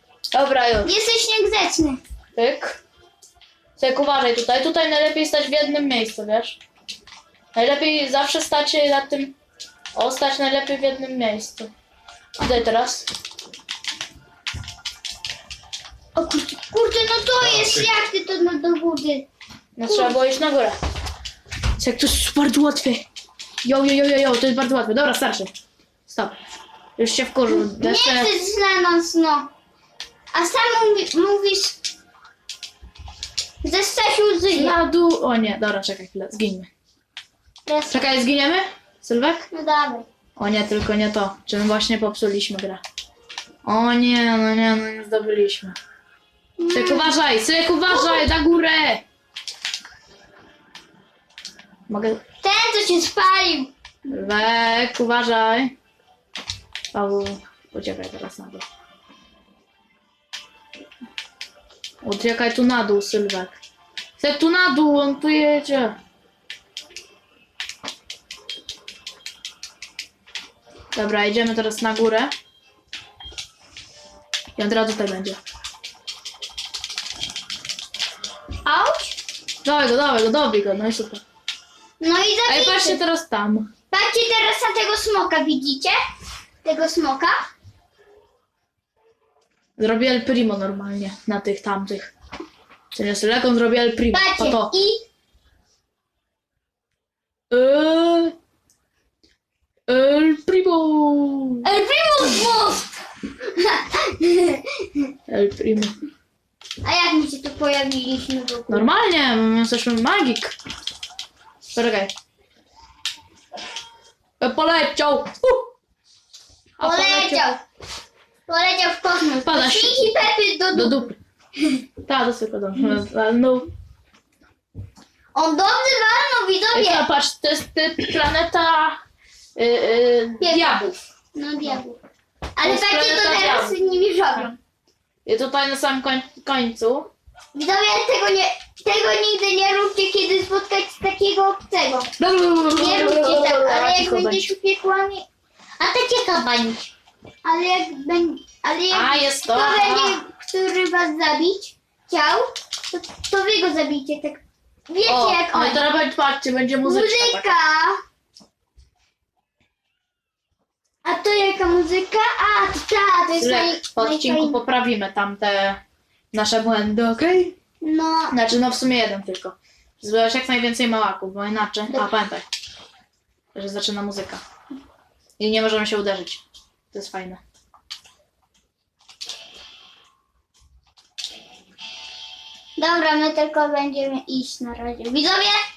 Dobra, już. Jesteś niegrzeczny. Pyk. Tak, uważaj tutaj. Tutaj najlepiej stać w jednym miejscu, wiesz? Najlepiej zawsze stać na tym... O, stać najlepiej w jednym miejscu. Tutaj teraz. O kurczę, kurczę, no to jest jak ty to no do góry. No trzeba było iść na górę. Jak to jest bardzo łatwe. Jo, jo, jo, jo, jo, to jest bardzo łatwe. Dobra, starszy. Stop. Już się wkurzył. Nie Jeszcze... chcesz na nas, no. A sam mówi, mówisz... Ze Stasiu żyje. Na dół. O nie, dobra, czekaj chwilę, zgińmy. Teraz, Czekaj, zginiemy? Sylwek? no dawaj. O nie, tylko nie to. Czym właśnie popsuliśmy grę. O nie, no nie, no nie zdobyliśmy. Syk, uważaj, syk, uważaj, na górę! Mogę... Ten, co cię spalił. Sylwek, uważaj. Paweł, uciekaj teraz na dół. Uciekaj tu na dół, Sylwek. Chcę tu na dół, on tu jedzie. Dobra, idziemy teraz na górę. I od razu tutaj będzie. Auć? Dawaj go, dawaj go, dobij go, no i super. No i Ej, zabijcie. patrzcie teraz tam. Patrzcie teraz na tego smoka, widzicie? Tego smoka? Zrobię El Primo normalnie na tych tamtych. Nie jest lekon, zrobię El Primo. Patrzcie Po to. i Eee, El Primo Most! El Primo. A jak my się tu pojawiliśmy w ogóle? Normalnie, my jesteśmy magik. Poczekaj. E, Poleciał. Uh. A Poleciał. Poleciał w kosmos. Pada Do się. Świnki Pepy do Do dupy. dupy. Tak, do swojego domu. No. On dobrze walnął, widzowie. ta, patrz, to jest planeta y, y, diabłów. No diabłów. To Ale jest patrzcie, to planeta teraz diabłów. nimi robią. I tutaj na samym koń, końcu. Widzowie, tego, nie, tego nigdy nie róbcie, kiedy spotkać takiego obcego. Nie róbcie tak, ale jak Cicho będziesz upiekłami... A to ciekawa bądź. Ale jak będzie... Ale jak A, jest to. kto aha. będzie, który was zabić chciał, to, to wy go zabicie, tak. Wiecie O, jak no on. i teraz patrzcie, będzie muzyczka. Muzyka! A to jaka muzyka? A, to ta, to jest naj, Po odcinku najfajniejsza. poprawimy tamte nasze błędy, okej? No, Znaczy, no w sumie jeden tylko. Zbyłaś jak najwięcej małaków, bo inaczej. A pamiętaj, że zaczyna muzyka. I nie możemy się uderzyć. To jest fajne. dobra, my tylko będziemy iść na razie. Widzowie,